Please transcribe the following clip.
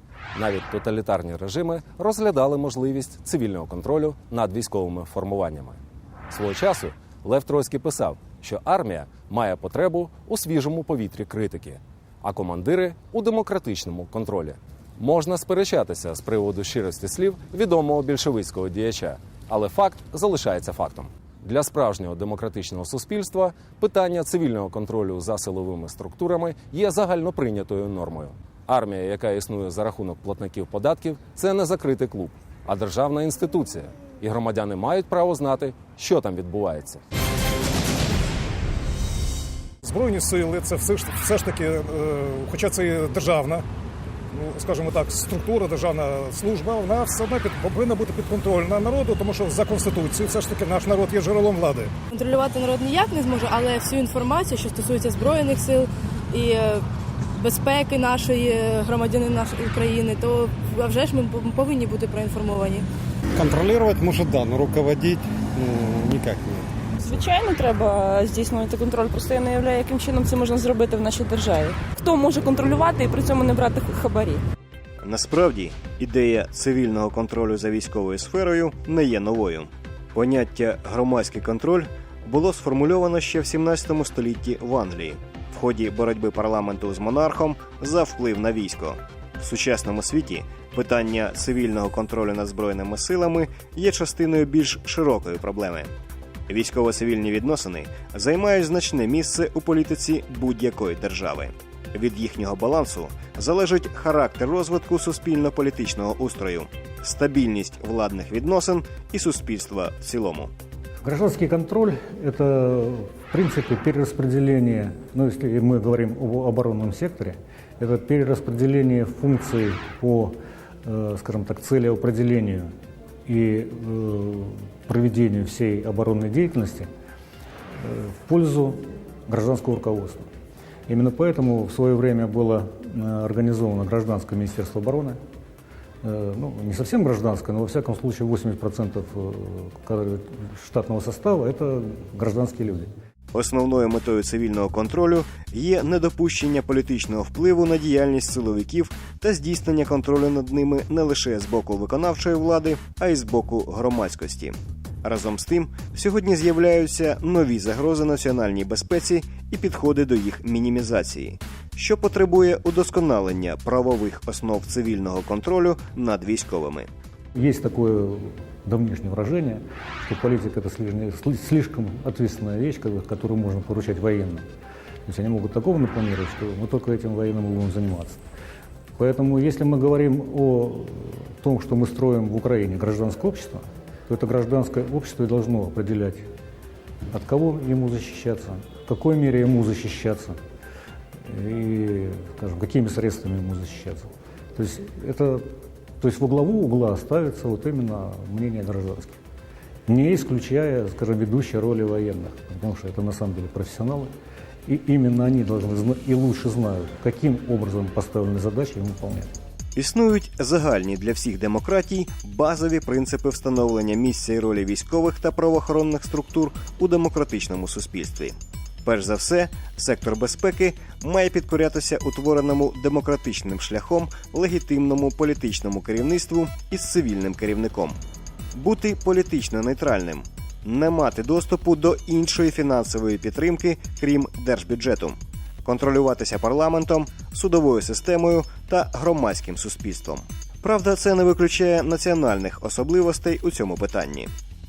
Навіть тоталітарні режими розглядали можливість цивільного контролю над військовими формуваннями. Свого часу Лев Троцький писав, що армія має потребу у свіжому повітрі критики, а командири у демократичному контролі. Можна сперечатися з приводу щирості слів відомого більшовицького діяча, але факт залишається фактом. Для справжнього демократичного суспільства питання цивільного контролю за силовими структурами є загальноприйнятою нормою. Армія, яка існує за рахунок платників податків, це не закритий клуб, а державна інституція. І громадяни мають право знати, що там відбувається. Збройні сили це все ж все ж таки, е, хоча це державна, скажімо так, структура, державна служба, вона все одно під, повинна бути підконтрольна народу, тому що за конституцією все ж таки наш народ є джерелом влади. Контролювати народ ніяк не зможу, але всю інформацію, що стосується збройних сил і е, безпеки нашої е, громадянин нашої України, то а вже ж ми повинні бути проінформовані. Контролировать может да, но руководить ну, никак нет. Звичайно, треба здійснювати контроль. Просто я не уявляю, яким чином це можна зробити в нашій державі. Хто може контролювати і при цьому не брати хабарі? Насправді, ідея цивільного контролю за військовою сферою не є новою. Поняття громадський контроль було сформульовано ще в 17 столітті в Англії в ході боротьби парламенту з монархом за вплив на військо. В сучасному світі питання цивільного контролю над збройними силами є частиною більш широкої проблеми. Військово-цивільні відносини займають значне місце у політиці будь-якої держави. Від їхнього балансу залежить характер розвитку суспільно-політичного устрою, стабільність владних відносин і суспільства в цілому. Гражданський контроль – це в принципі перераспределение, ну, якщо ми говоримо об оборонному секторі, это перераспределение функций по, э, скажем так, целеопределению и э, проведению всей оборонной деятельности э, в пользу гражданского руководства. Именно поэтому в свое время было э, организовано гражданское министерство обороны. Ну, не совсем гражданское, но во всяком случае 80% штатного состава – это гражданские люди. Основною метою цивільного контролю є недопущення політичного впливу на діяльність силовиків та здійснення контролю над ними не лише з боку виконавчої влади, а й з боку громадськості. Разом з тим, сьогодні з'являються нові загрози національній безпеці і підходи до їх мінімізації, що потребує удосконалення правових основ цивільного контролю над військовими. Есть такое давнишнее выражение, что политика – это слишком, сли- слишком ответственная вещь, которую можно поручать военным. То есть они могут такого напланировать, что мы только этим военным будем заниматься. Поэтому если мы говорим о том, что мы строим в Украине гражданское общество, то это гражданское общество и должно определять, от кого ему защищаться, в какой мере ему защищаться и, скажем, какими средствами ему защищаться. То есть это, То есть во главу угла ставится вот именно мнение гражданских, не исключая, скажем, ведущей роли военных, потому что это на самом деле профессионалы, и именно они должны и лучше знают, каким образом поставлены задачи им выполнять. Існують загальні для всіх демократій базові принципи встановлення місця і ролі військових та правоохоронних структур у демократичному суспільстві. Перш за все, сектор безпеки має підкорятися утвореному демократичним шляхом легітимному політичному керівництву із цивільним керівником, бути політично нейтральним, не мати доступу до іншої фінансової підтримки, крім держбюджету, контролюватися парламентом, судовою системою та громадським суспільством. Правда, це не виключає національних особливостей у цьому питанні.